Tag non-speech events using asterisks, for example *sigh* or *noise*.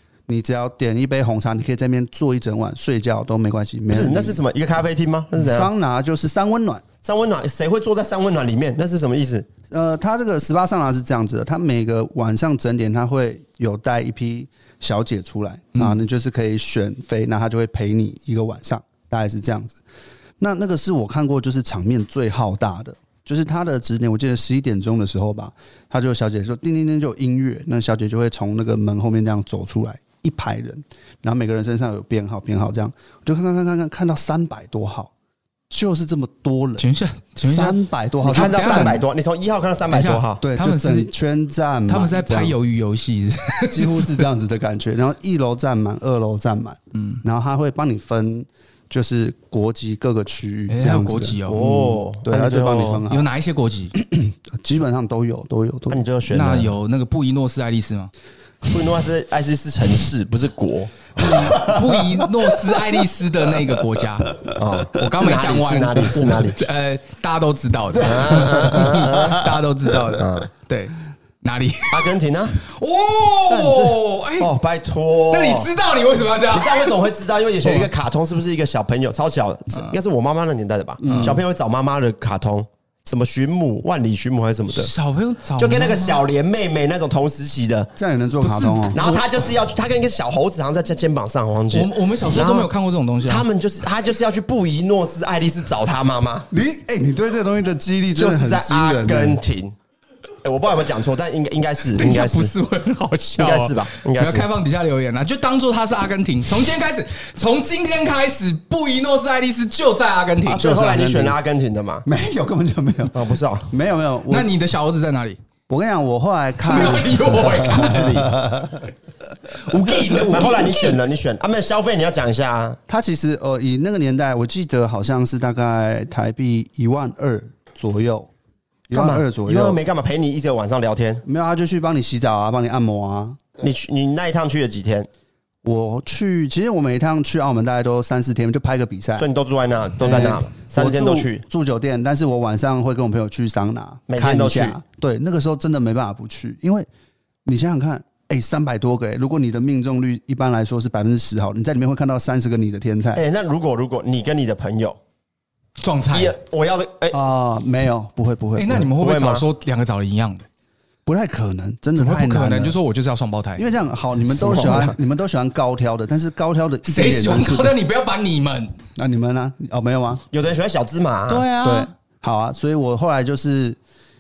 你只要点一杯红茶，你可以在那边坐一整晚，睡觉都没关系。不没是，人那是什么？一个咖啡厅吗？那是怎样？桑拿就是三温暖。三温暖，谁会坐在三温暖里面？那是什么意思？呃，他这个十八上拿是这样子的，他每个晚上整点他会有带一批小姐出来，啊，你就是可以选妃，那他就会陪你一个晚上，大概是这样子。那那个是我看过就是场面最浩大的，就是他的指点，我记得十一点钟的时候吧，他就有小姐说叮叮叮就有音乐，那小姐就会从那个门后面这样走出来。一排人，然后每个人身上有编号，编号这样，我就看看看看看看到三百多号，就是这么多人，请问一下，请问一下，哦三百多号，你看到他们三百多，你从一号看到三百等一多下号，对，他们就整是圈站满，他们是在拍游，鱿鱼游戏是不是，几乎是这样子的感觉。然 *laughs* 后一楼站满，二楼站满，嗯，然后他会帮你分，就是国籍各个区 *laughs* 域哎这还有样子国的籍哦，哦，嗯对，那他就帮你后，分有好，哪一些国籍？基本上都有，都有，都那有你。最后选那了有那个布宜诺斯艾利斯 *laughs* 吗？布宜诺斯艾斯是城市，不是国布宜诺斯艾利斯的那个国家，啊。我刚没讲完是哪里？是哪里？？啊 *laughs* 呃，大家都知道的， *laughs* 大家都知道嗯的，对，*laughs* 哪里？阿根廷啊？哦，哎，哦，拜托，那你知道你为什么要这样你知？道为什么会知道？因为以前有一个卡通，是不是一个小朋友超小，应该是我妈妈那年代的吧？小朋友会找妈妈的卡通，什么寻母、万里寻母还是什么的，小朋友找就跟那个 *laughs* 妈妈小莲妹妹那种同时期的。这样也能做卡通哦，然后他就是要去，他跟一个小猴子好像在肩肩膀上，我忘记了我们我们小时候都没有看过这种东西啊。他们就是他就是要去布宜诺斯艾利斯找他妈妈，你哎，你对这个东西的记忆力真就的是很在惊阿人根欸。廷。哎，我不知道有没有讲错，但应该应该是等应一下该不是是会很好笑、应该是吧应该是我们要开放底下留言啊啦、就当做他是阿根廷。从今天开始，从今天开始，布宜诺斯艾利斯就在阿根廷。啊，所以后来你选了阿根廷的嘛？没有，根本就没有，哦，不是 *laughs* 哦，没有没有。我那你的小儿子在哪 *laughs* 里？我跟你讲，我后来看哎没有理我、不是你。 *laughs* 欸，五 G 的五 G。后来你选了，你选啊，没有消费你要讲一下啊。它其实呃，以那个年代，我记得好像是大概台币一万二左右，一干万嘛？啊二左一万二右。没干嘛，陪你一整晚上聊天。没有，他就去帮你洗澡啊，帮你按摩啊。你去你那一趟去了几天？我去，其实我每一趟去澳门大概都三四天，就拍个比赛所以。你都住在那，都在那哎，三十天都去我。住住酒店，但是我晚上会跟我朋友去桑拿，每天都去看一下。对，那个时候真的没办法不去，因为你想想看，哎，三百多个、哎，如果你的命中率一般来说是百分之十，好，你在里面会看到三十个你的天才哎、那如果如果你跟你的朋友，撞菜一。我要的哎、啊、没有，不会，不会，哎，不那会你们会不会不会找吗说两个找的一样的？不太可能，真的怎么太会不可难能？了。就说我就是要双胞胎，因为这样好，你们都喜欢，你们都喜欢高挑的，但是高挑的一点谁点喜欢都是高的？你不要把你们。那、你们呢、哦，没有吗？有的人喜欢小芝麻、对对啊，，好啊，所以我后来就是